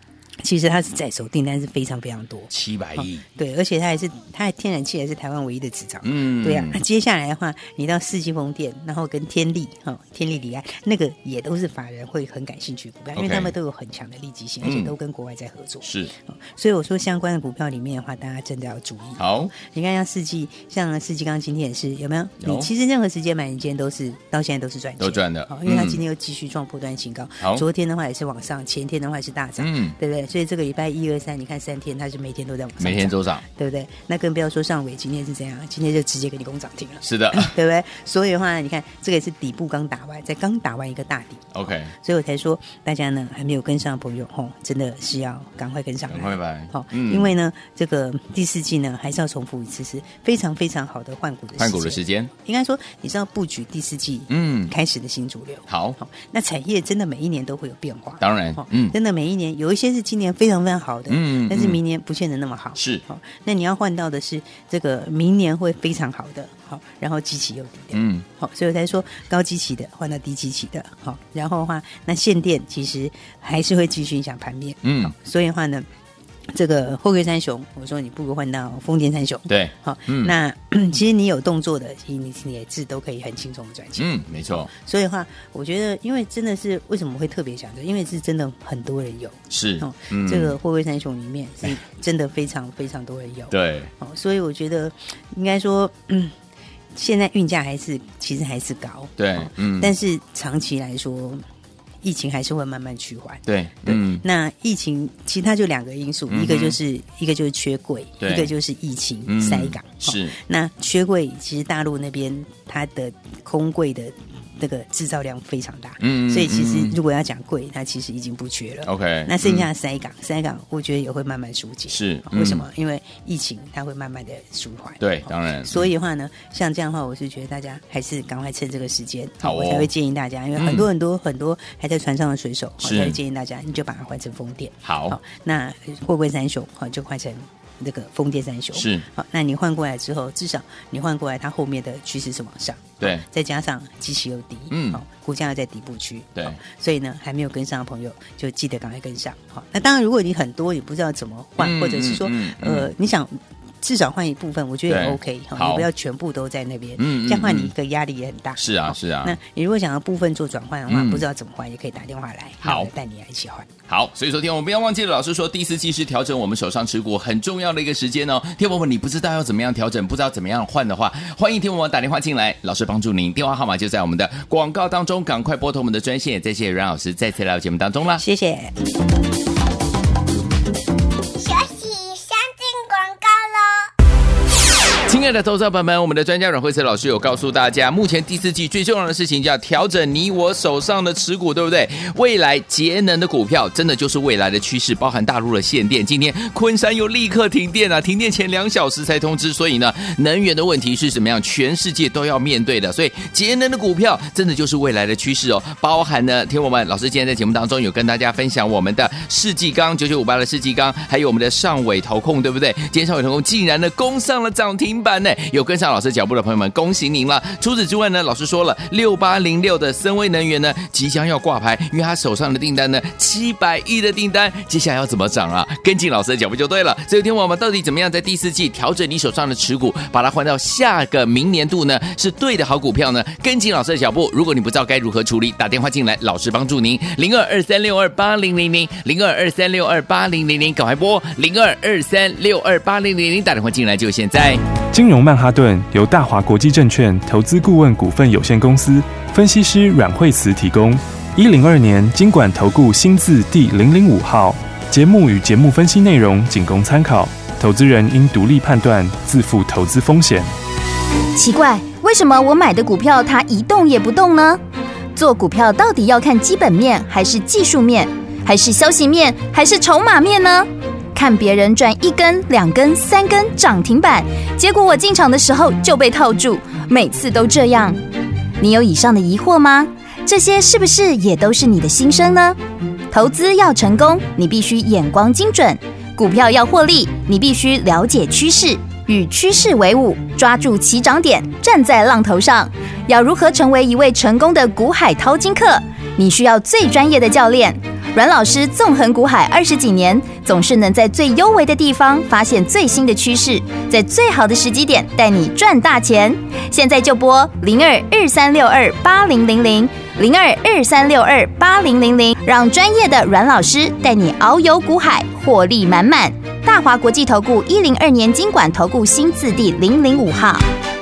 其实它是在手订单是非常非常多，七百亿，对，而且它还是它的天然气还是台湾唯一的执照，嗯对啊。那接下来的话，你到世纪风电，然后跟天利哈、哦、天利里安那个也都是法人会很感兴趣的股票，因为 OK 他们都有很强的利基性，而且嗯都跟国外在合作，是哦所以我说相关的股票里面的话，大家真的要注意。好，你看像世纪，像世纪刚今天也是有没有？有你其实任何时间买，你今天都是到现在都是赚钱，都赚的哦因为它嗯今天又继续创破断新高好，昨天的话也是往上，前天的话也是大涨，嗯对不对？对，所以这个礼拜一二三，你看三天，它是每天都在往上每天涨都涨，对不对？那更不要说上尾，今天是怎样？今天就直接给你攻涨停了，是的对不对？所以的话，你看这个也是底部刚打完，在刚打完一个大底， ，OK，所以我才说大家呢还没有跟上的朋友，吼，真的是要赶快跟上来，赶快来好、嗯因为呢这个第四季呢还是要重复一次，是非常非常好的换股的换股的时间。间，应该说你是要布局第四季，嗯开始的新主流。好，好，那产业真的每一年都会有变化，当然好，嗯，真的每一年有一些是今年非常非常好的，嗯嗯但是明年不见得那么好，是好，那你要换到的是这个明年会非常好的，好，然后基期又低的，嗯，好，所以我才说高基期的换到低基期的，好，然后的话，那限电其实还是会继续影响盘面，嗯好，所以的话呢，这个后贵三雄，我说你不如换到丰田三雄，对，好，嗯那 其实你有动作的，其实你你也是都可以很轻松的赚钱。嗯，没错，所以的话，我觉得，因为真的是为什么会特别讲这，因为是真的很多人有是哦，，嗯，这个《货柜三雄》里面是真的非常非常多人有，对，哦，所以我觉得应该说，嗯，现在运价还是其实还是高，对哦嗯但是长期来说，疫情还是会慢慢趋缓，对，对，嗯，那疫情其实它就两个因素，嗯哼一个就是一个就是缺柜，对一个就是疫情嗯塞港。是哦那缺柜，其实大陆那边它的空柜的那个制造量非常大，嗯嗯所以其实嗯嗯如果要讲柜，它其实已经不缺了。 OK，嗯那剩下塞港，塞港我觉得也会慢慢疏解。哎是哦嗯为什么？因为疫情它会慢慢的舒缓。对哦当然所以的话呢，像这样的话，我是觉得大家还是赶快趁这个时间，好哦嗯我才会建议大家，因为很多很多很多还在船上的水手，哦是才会建议大家，你就把它换成风电。好，那货柜三雄好就换成那个风电三雄是好，那你换过来之后，至少你换过来，它后面的趋势是往上，对好再加上基期又低，嗯好，股价又在底部区，对好，所以呢，还没有跟上的朋友就记得赶快跟上，好，那当然如果你很多也不知道怎么换，嗯或者是说、嗯嗯呃你想。至少换一部分，我觉得也对 OK 哈，好你不要全部都在那边，嗯嗯这样换嗯你一个压力也很大。是啊好是啊那你如果想要部分做转换的话，嗯不知道怎么换，也可以打电话来，好那我带你来一起换。好，所以昨天我们不要忘记了，老师说第四季是调整我们手上持股很重要的一个时间哦。天宝们，你不知道要怎么样调整，不知道怎么样换的话，欢迎天宝们打电话进来，老师帮助您。电话号码就在我们的广告当中，赶快拨通我们的专线。也再谢谢阮老师再次来到节目当中啦。谢谢。学习先进广告喽。亲爱的投资者朋友们，我们的专家阮慧慈老师有告诉大家，目前第四季最重要的事情叫调整你我手上的持股，对不对？未来节能的股票真的就是未来的趋势，包含大陆的限电，今天昆山又立刻停电啊，停电前两小时才通知，所以呢，能源的问题是怎么样，全世界都要面对的，所以节能的股票真的就是未来的趋势哦，包含呢，听我们老师今天在节目当中有跟大家分享我们的世纪钢九九五八的世纪钢，还有我们的上尾投控，对不对？今天上尾投控竟然呢攻上了涨停板呢，有跟上老师脚步的朋友们，恭喜您了。除此之外呢，老师说了，六八零六的森威能源呢即将要挂牌，因为他手上的订单呢七百亿的订单，接下来要怎么涨啊？跟进老师的脚步就对了。所以，天王们到底怎么样在第四季调整你手上的持股，把它换到下个明年度呢？是对的好股票呢？跟紧老师的脚步。如果你不知道该如何处理，打电话进来，老师帮助您。零二二三六二八零零零，零二二三六二八零零零，赶快拨零二二三六二八零零零，打电话进来就现在。金融曼哈顿由大华国际证券投资顾问股份有限公司分析师阮惠慈提供。一零二年经管投顾新字第零零五号。节目与节目分析内容仅供参考，投资人应独立判断，自负投资风险。奇怪，为什么我买的股票它一动也不动呢？做股票到底要看基本面，还是技术面，还是消息面，还是筹码面呢？看别人赚一根、两根、三根涨停板，结果我进场的时候就被套住，每次都这样。你有以上的疑惑吗？这些是不是也都是你的心声呢？投资要成功，你必须眼光精准；股票要获利，你必须了解趋势，与趋势为伍，抓住起涨点，站在浪头上。要如何成为一位成功的股海淘金客？你需要最专业的教练。阮老师纵横股海二十几年，总是能在最优微的地方发现最新的趋势，在最好的时机点带你赚大钱。现在就拨零二二三六二八零零零零二二三六二八零零零，让专业的阮老师带你遨游股海，获利满满。大华国际投顾一零二年经管投顾新字第零零五号。